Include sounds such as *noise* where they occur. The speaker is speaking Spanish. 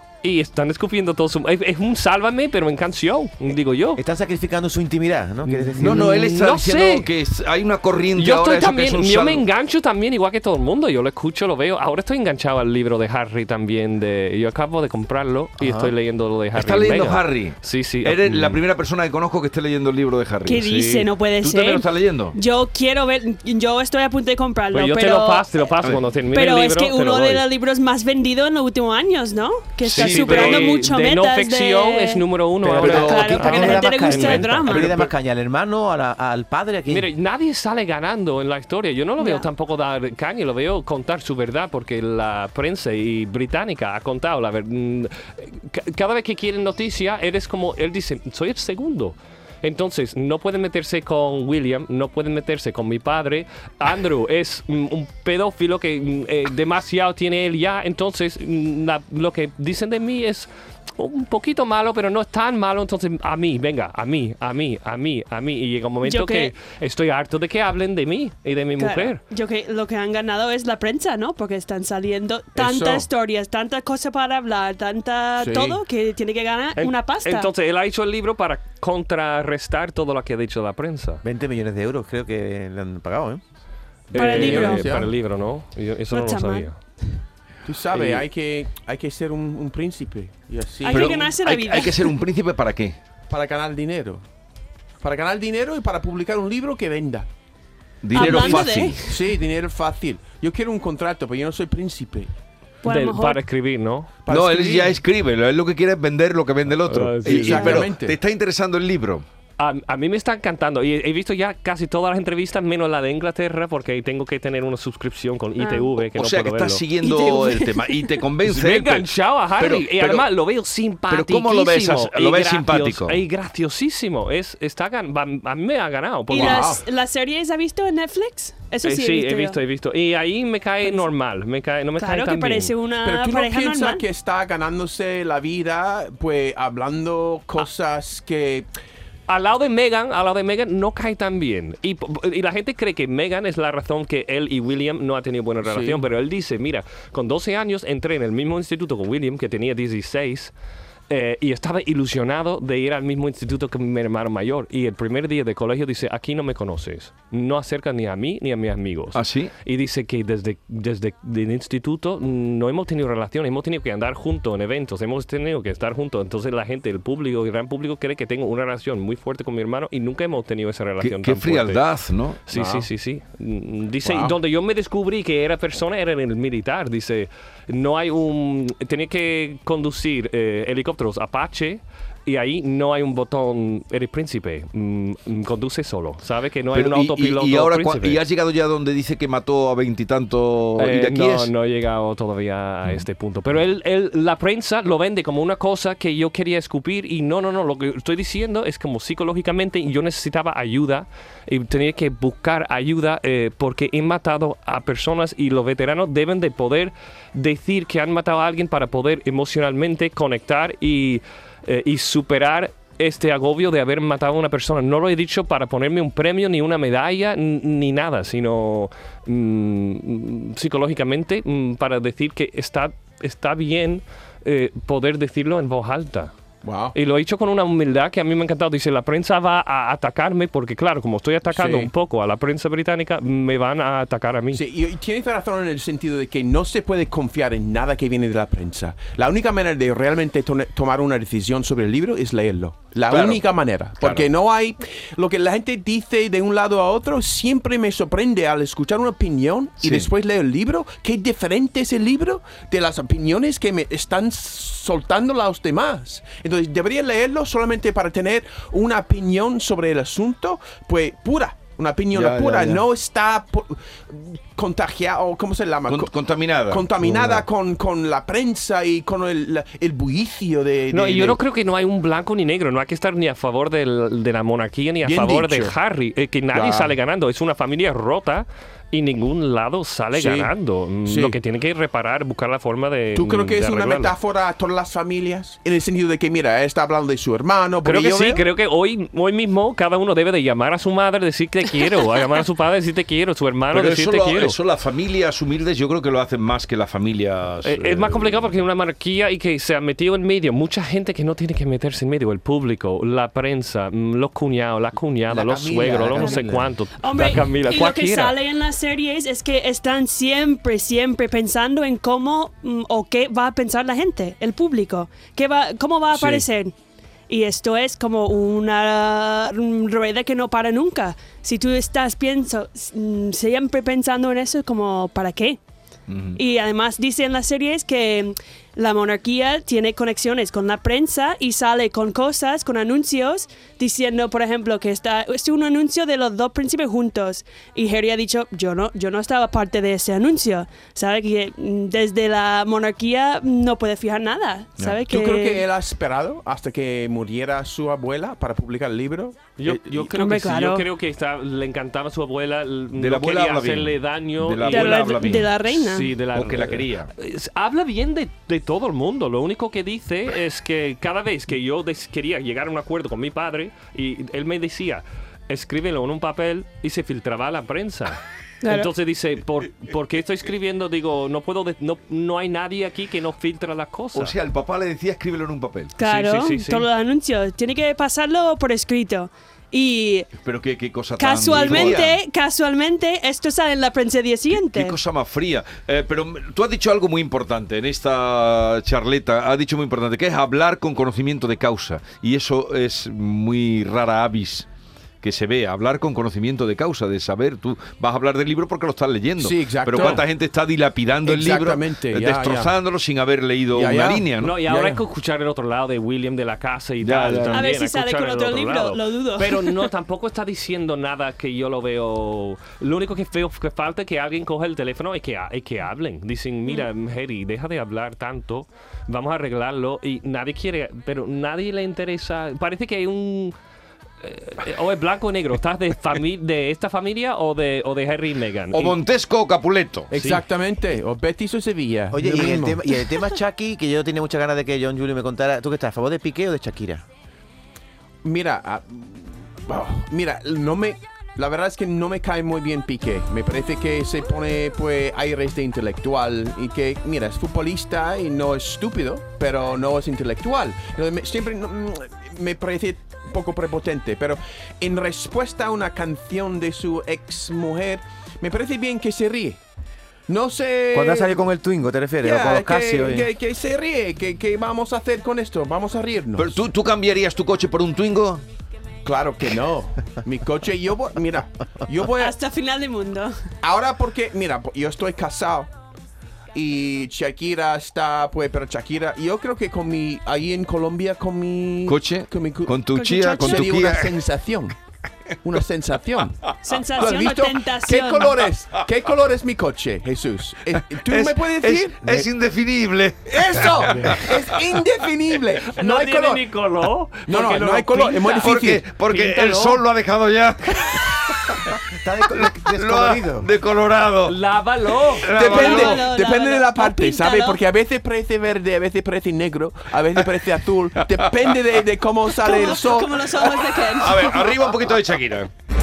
y están escupiendo todo su. Es, es un sálvame, pero en canción, digo yo. Están sacrificando su intimidad, ¿no? ¿Quieres decir? No, no, él está no diciendo sé. que es- hay una corriente Yo ahora estoy eso también, que es un yo sal- me engancho también igual que todo el mundo. Yo lo escucho, lo veo. Ahora estoy enganchado al libro de Harry también. De, yo acabo de comprarlo y estoy leyendo lo de Harry. Está leyendo Meghan. Harry. Sí, sí. Eres Mm. la primera persona que conozco que esté leyendo el libro de Harry. ¿Qué dice? No puede ¿Tú ser. también lo estás leyendo? Yo quiero ver, yo estoy a punto de comprarlo, Pues yo pero, te lo paso, te lo paso ver. cuando termine pero el es libro. que te lo uno de doy. los libros más vendidos en los últimos años, ¿no? Que está Sí, superando de, mucho de metas no ficción de- es número uno. Pero- ahora. pero- Claro, ¿a porque quién la le da gente le más gusta el caña? drama. ¿A quién le da más caña? ¿Al hermano? a la- ¿Al padre? ¿A quién? Mire, nadie sale ganando en la historia. Yo no lo veo Ya. tampoco dar caña, lo veo contar su verdad porque la prensa y británica ha contado la verdad. Cada vez que quieren noticia, eres como él dice, soy el segundo. Entonces, no pueden meterse con William, no pueden meterse con mi padre. *laughs* Andrew es mm, un pedófilo que mm, eh, demasiado tiene él ya. Entonces, mm, la- lo que dicen de mí es un poquito malo, pero no es tan malo. Entonces, a mí, venga, a mí, a mí, a mí, a mí. Y llega un momento Yo que, que- estoy harto de que hablen de mí y de mi Claro. mujer. Yo que lo que han ganado es la prensa, ¿no? Porque están saliendo tantas Eso. historias, tantas cosas para hablar, tanta Sí. todo que tiene que ganar En- una pasta. Entonces, él ha hecho el libro para contrarrestar todo lo que ha dicho la prensa. 20 millones de euros creo que le han pagado, ¿eh? Para el libro. eh, Pues, Para el libro, ¿no? Yo- eso no, No lo está mal. sabía. Tú sabes, Eh, hay que, hay que ser un, un príncipe. Y así. Hay Pero que ganarse la hay- vida. hay que ser un príncipe para qué? Para ganar dinero. Para ganar dinero y para publicar un libro que venda. Dinero Hablando de- fácil. Sí, dinero fácil. Yo quiero un contrato, pero yo no soy príncipe. Pues a lo Del- mejor- para escribir, ¿no? Para no, él escribir. ya escribe, lo- él lo que quiere es vender lo que vende el otro. Ah, sí, Y- y- pero exactamente. te está interesando el libro. A, a mí me está encantando y he he visto ya casi todas las entrevistas menos la de Inglaterra porque tengo que tener una suscripción Ah. con ITV que o no sea que puedo estás verlo. siguiendo el tema y *laughs* te convence. Me he él, pero- enganchado a Harry. pero- y pero- además lo veo simpático. ¿cómo lo ves? Lo ves simpático. Y graciosísimo. Es, está, gan- va- a mí me ha ganado. ¿Y porque- las, las series ha visto en Netflix? Eso pues, Eh, sí, sí, he yo. visto, he visto. Y ahí me cae normal. Me cae, no me cae Claro tan que parece bien. una Pero tú no pareja piensas normal. que está ganándose la vida, pues hablando cosas que. Al lado de Megan, al lado de Megan no cae tan bien. Y, po- y la gente cree que Megan es la razón que él y William no ha tenido buena relación. Pero él dice, mira, con 12 años entré en el mismo instituto con William, que tenía 16. eh, y estaba ilusionado de ir al mismo instituto que mi hermano mayor. Y el primer día de colegio dice, aquí no me conoces. No acerca ni a mí ni a mis amigos. ¿Ah, sí? Y dice que desde, desde el instituto no hemos tenido relaciones, hemos tenido que andar juntos en eventos, hemos tenido que estar juntos. Entonces la gente, el público, el gran público cree que tengo una relación muy fuerte con mi hermano y nunca hemos tenido esa Qué, relación. qué tan fuerte. frialdad, ¿no? Sí, Ah. sí, sí, sí. Mm, Dice, Wow. donde yo me descubrí que era persona era en el militar. Dice, no hay un... Tenía que conducir eh, helicópteros Apache y ahí no hay un botón, eres príncipe, mm, mm, conduce solo. ¿Sabe que no hay Pero un y- y, autopiloto y ahora cua- príncipe? y has llegado ya donde dice que mató a veintitantos Eh, no, iraquíes. no he llegado todavía a este punto. Pero él, él- la prensa lo vende como una cosa que yo quería escupir y no, no, no. Lo que estoy diciendo es como psicológicamente yo necesitaba ayuda y tenía que buscar ayuda eh, porque he matado a personas y los veteranos deben de poder decir que han matado a alguien para poder emocionalmente conectar y, eh, y superar este agobio de haber matado a una persona. No lo he dicho para ponerme un premio, ni una medalla, n- ni nada, sino mm, mm, psicológicamente mm, para decir que está, está bien eh, poder decirlo en voz alta. Wow. Y lo he hecho con una humildad que a mí me ha encantado. Dice, la prensa va a atacarme porque, claro, como estoy atacando Sí. un poco a la prensa británica, me van a atacar a mí. Sí, y, y tienes razón en el sentido de que no se puede confiar en nada que viene de la prensa. La única manera de realmente tone- tomar una decisión sobre el libro es leerlo. La Claro. única manera. Porque no hay. Lo que la gente dice de un lado a otro siempre me sorprende al escuchar una opinión Sí. y después leo el libro. Qué diferente es el libro de las opiniones que me están soltando los demás. Entonces debería leerlo solamente para tener una opinión sobre el asunto, pues pura. Una opinión Ya, ya, pura, ya. no está po- contagiada, o ¿cómo se llama? Con- Co- contaminada. contaminada con, con la prensa y con el, la- el bullicio de... No, de- y yo de- no creo que no hay un blanco ni negro. No hay que estar ni a favor del- de la monarquía ni a Bien favor dicho. de Harry. Eh, que nadie Ya. sale ganando. Es una familia rota y ningún lado sale Sí. ganando. Mm, Sí. Lo que tiene que reparar, buscar la forma de. ¿Tú creo mm, que de es una arreglarlo. metáfora a todas las familias? En el sentido de que, mira, él está hablando de su hermano. Creo porque que yo sí, veo- creo que hoy, hoy mismo cada uno debe de llamar a su madre, decir te quiero, a llamar a su padre, decir te quiero, su hermano, Pero decir eso, te lo- quiero. eso las familias humildes yo creo que lo hacen más que las familias... Eh, es más eh, complicado porque es una monarquía y que se ha metido en medio. Mucha gente que no tiene que meterse en medio. El público, la prensa, mm, los cuñados, las cuñadas, La los Camila, suegros, la los no sé Camila. cuántos. Hombre, la Camila, y lo que cualquiera. sale en las series es que están siempre, siempre pensando en cómo mm, o qué va a pensar la gente, el público, qué va, cómo va a Sí. aparecer. Y esto es como una mm, rueda que no para nunca. Si tú estás pienso, mm, siempre pensando en eso, es como, ¿para qué? Y además dice en las series que mm, la monarquía tiene conexiones con la prensa y sale con cosas, con anuncios, diciendo, por ejemplo, que está es un anuncio de los dos príncipes juntos. Y Harry ha dicho, yo no, yo no estaba parte de ese anuncio. Sabe que mm, desde la monarquía no puede fijar nada. Sabe ¿Tú que, creo que él ha esperado hasta que muriera su abuela para publicar el libro? Yo, Eh, yo creo hombre, que sí, claro. yo creo que está, le encantaba a su abuela, l- De no la abuela quería habla bien. hacerle daño. De la y- de, abuela la, habla bien. de la reina. Sí, de la, O que la quería. Es- Habla bien de, de todo el mundo. Lo único que dice es que cada vez que yo des- quería llegar a un acuerdo con mi padre, y él me decía, escríbelo en un papel y se filtraba a la prensa. *laughs* Claro. Entonces dice, ¿por, ¿por qué estoy escribiendo? Digo, no puedo, de- no, no hay nadie aquí que no filtra las cosas. O sea, el papá le decía escríbelo en un papel. Claro, sí, sí, sí. todos los anuncios. Tiene que pasarlo por escrito. Y Pero qué, qué cosa tan fría. Casualmente, casualmente, esto sale en la prensa día siguiente. Qué cosa más fría. Eh, pero m- tú has dicho algo muy importante en esta charleta, has dicho muy importante, que es hablar con conocimiento de causa. Y eso es muy rara avis que se ve, hablar con conocimiento de causa, de saber, tú vas a hablar del libro porque lo estás leyendo. Sí, exacto. Pero cuánta gente está dilapidando el libro, Exactamente, eh, ya, destrozándolo sin haber leído Ya, una ya. línea. ¿no? No, y Ya, ahora ya. hay que escuchar el otro lado de William de la casa y Ya, tal. ya. A también, ver si hay que sale con escuchar el otro libro, lado. lo dudo. Pero *laughs* no, tampoco está diciendo nada que yo lo veo. Lo único que veo que falta es que alguien coja el teléfono y que, ha- y que hablen. Dicen, mira, Mm. Harry, deja de hablar tanto, vamos a arreglarlo. Y nadie quiere, pero nadie le interesa. Parece que hay un. eh, o es blanco o negro, ¿estás de, fami- de esta familia o de, o de Harry y Meghan? O Y- Montesco o Capuleto. Exactamente. O Betis o Sevilla. Oye, lo y el, mismo. tema, y el tema Chucky, que yo tenía muchas ganas de que John Julio me contara. ¿Tú qué estás, a favor de Piqué o de Shakira? Mira, ah, oh, mira, no me... La verdad es que no me cae muy bien Piqué. Me parece que se pone pues aires de intelectual y que, mira, es futbolista y no es estúpido, pero no es intelectual. Lo- me- Siempre no- mm, me parece un poco prepotente, pero en respuesta a una canción de su ex mujer, me parece bien que se ríe. No sé... Cuando ha Eh, salido con el Twingo, ¿te refieres? o Ya, con los que- Casio. eh. que, que se ríe, que, que vamos a hacer con esto, vamos a reírnos. Pero tú, tú cambiarías tu coche por un Twingo. Claro que no. Mi coche, yo voy, mira, yo voy a, Hasta final del mundo. ahora porque, mira, yo estoy casado y Shakira está, pues, pero Shakira, yo creo que con mi, ahí en Colombia con mi Coche, con mi cu- con tu Con tu chía, chocho. con tu sería una Kia. sensación, una sensación. ¿Lo has Sensación o visto? ¿Qué tentación. colores? ¿Qué color es mi coche, Jesús? Eh, ¿Tú Es- me puedes es- decir? Es, indefinible. Eso es indefinible. No, hay tiene color. ni color. No, no, porque no hay color, es muy pinta. Porque, difícil. porque el Píntalo. sol lo ha dejado ya. *laughs* Está de- Lo ha *laughs* descolorido. decolorado. Lávalo. Depende, No, no, no, depende no, de no. la parte, Píntalo. ¿sabes? Porque a veces parece verde, a veces parece negro, a veces parece azul. Depende de, de cómo sale Como, el sol. como los ojos de Ken. A ver, arriba un poquito de Shakira.